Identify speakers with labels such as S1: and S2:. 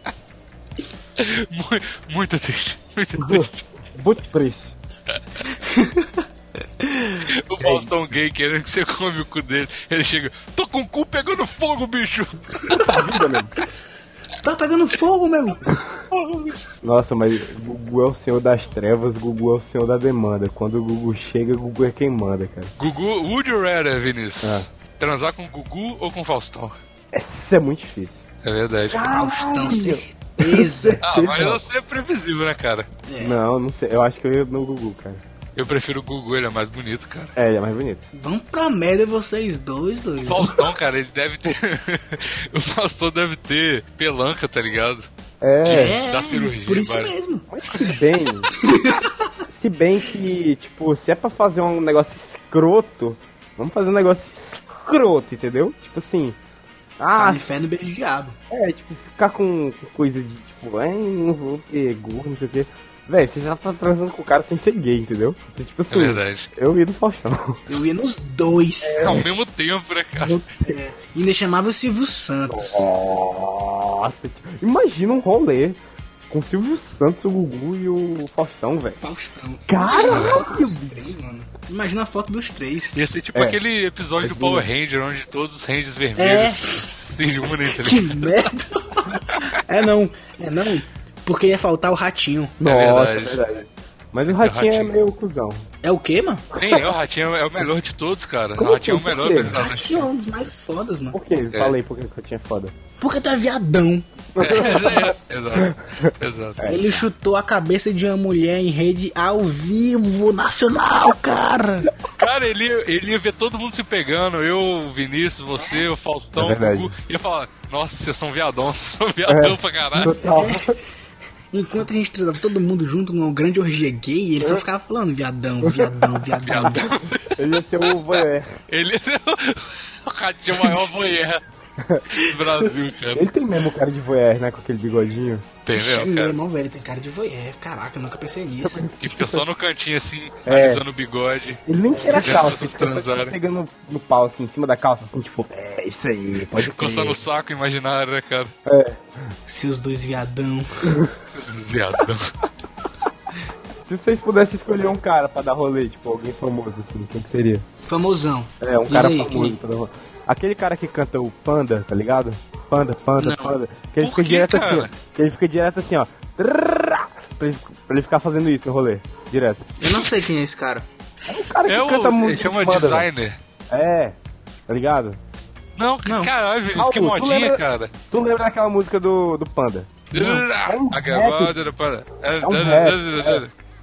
S1: Mu- muito triste, muito triste.
S2: Boot Price.
S1: O Faustão gay querendo que você come o cu dele. Ele chega, tô com o cu pegando fogo, bicho.
S3: Tá pegando fogo, meu!
S2: Nossa, mas Gugu é o senhor das trevas, Gugu é o senhor da demanda. Quando o Gugu chega, Gugu é quem manda, cara.
S1: Gugu, would you rather, Vinícius?
S2: Ah.
S1: Transar com o Gugu ou com o Faustão?
S2: Essa é muito difícil.
S1: É verdade.
S3: Faustão, certeza!
S1: Ah, mas você é previsível, né, cara?
S2: Não, não sei. Eu acho que eu ia no Gugu, cara.
S1: Eu prefiro o Gugu, ele é mais bonito, cara.
S2: É, ele é mais bonito.
S3: Vão pra merda vocês dois, doido.
S1: Faustão, cara, ele deve ter. o Faustão deve ter pelanca, tá ligado?
S2: É,
S1: da cirurgia,
S3: Por isso
S1: vai.
S3: mesmo.
S2: mas se bem. se bem que, tipo, se é pra fazer um negócio escroto, vamos fazer um negócio escroto, entendeu? Tipo assim.
S3: Tá
S2: Ah,
S3: no inferno, beijo do diabo.
S2: É, tipo, ficar com com coisa de tipo, ai, não vou ter gordo, não sei o quê. Véi, você já tá transando com o cara sem ser gay, entendeu? Então, tipo
S1: É
S2: assim,
S1: verdade.
S2: eu ia no Faustão.
S3: Eu ia nos dois.
S1: Ao mesmo tempo, né, cara?
S3: É, ainda chamava o Silvio Santos.
S2: Nossa, tipo, imagina um rolê com o Silvio Santos, o Gugu e o Faustão, velho.
S3: Faustão. Imagina a
S2: Caralho!
S3: foto dos três, mano. Imagina a foto dos três.
S1: Ia ser tipo
S2: É.
S1: aquele episódio do Power Ranger, onde todos os Rangers vermelhos
S3: É.
S1: se unem, tá
S3: Que
S1: ligado?
S3: merda! É não, é não. Porque ia faltar o ratinho.
S2: Nossa,
S1: É verdade.
S2: verdade. Mas o Ratinho é
S1: Ratinho.
S2: meio cuzão.
S3: É o quê, mano?
S1: Nem é, o Ratinho é o melhor de todos, cara.
S2: Como
S1: o Ratinho é o
S2: assim?
S1: melhor
S2: Por quê?
S1: apresentador.
S3: Ratinho é um dos mais fodas, mano.
S2: Por quê? Falei porque o Ratinho é foda.
S3: Porque tu é viadão.
S1: É, é, exato, exato.
S2: É.
S3: Ele chutou a cabeça de uma mulher em rede ao vivo, nacional, cara.
S1: Cara, ele, ia- ele ia ver todo mundo se pegando, eu, o Vinícius, você, o Faustão,
S2: É
S1: o
S2: verdade. É.
S1: Gugu, ia falar, nossa, vocês são viadão, vocês são viadão pra caralho.
S2: Total.
S3: Enquanto a gente transava todo mundo junto numa grande orgia gay, ele só ficava falando viadão, viadão, viadão.
S2: Ele ia ser o voyeur.
S1: Ele o ratinho é o maior voyeur do Brasil, cara.
S2: Ele tem mesmo cara de voyeur, né? Com aquele bigodinho.
S3: Ixi,
S1: Entendeu,
S3: meu
S1: cara?
S3: irmão, velho, tem cara de voyeur. Caraca, eu nunca pensei nisso.
S1: Que fica só no cantinho assim,
S2: É.
S1: alisando o bigode.
S2: Ele nem tira a
S1: Ele
S2: calça, tipo,
S1: é
S2: ele fica só
S1: transar.
S2: pegando no pau, assim, em cima da calça, assim, tipo, é isso aí, pode crer.
S1: Coçando o saco imaginário, né, cara?
S3: Seus dois viadão.
S1: Esses Viadão.
S2: Se vocês pudessem escolher um cara pra dar rolê, tipo, alguém famoso, assim, quem que seria?
S3: Famosão.
S2: É, um
S3: Diz
S2: cara
S3: aí,
S2: famoso
S3: quem-
S2: pra dar rolê. Aquele cara que canta o Panda, tá ligado? Panda,
S1: Não.
S2: Panda, Panda. Que ele
S1: Por
S2: fica
S1: que,
S2: direto
S1: cara?
S2: assim, ó. Que ele fica direto assim, ó. Trrrrá, Pra ele, pra ele ficar fazendo isso no rolê, direto.
S3: Eu não sei quem é esse cara.
S2: O cara que
S1: É o.
S2: canta
S1: Ele
S2: muito.
S1: chama
S2: Panda,
S1: designer.
S2: velho. É, tá ligado?
S1: Não,
S3: Não.
S1: caralho, Vinícius, que é
S2: Raul, tu
S1: modinha,
S2: lembra-
S1: cara.
S2: Tu lembra daquela música do, do Panda? É um
S1: A
S2: rap.
S1: gravada do Panda.
S2: É um rap,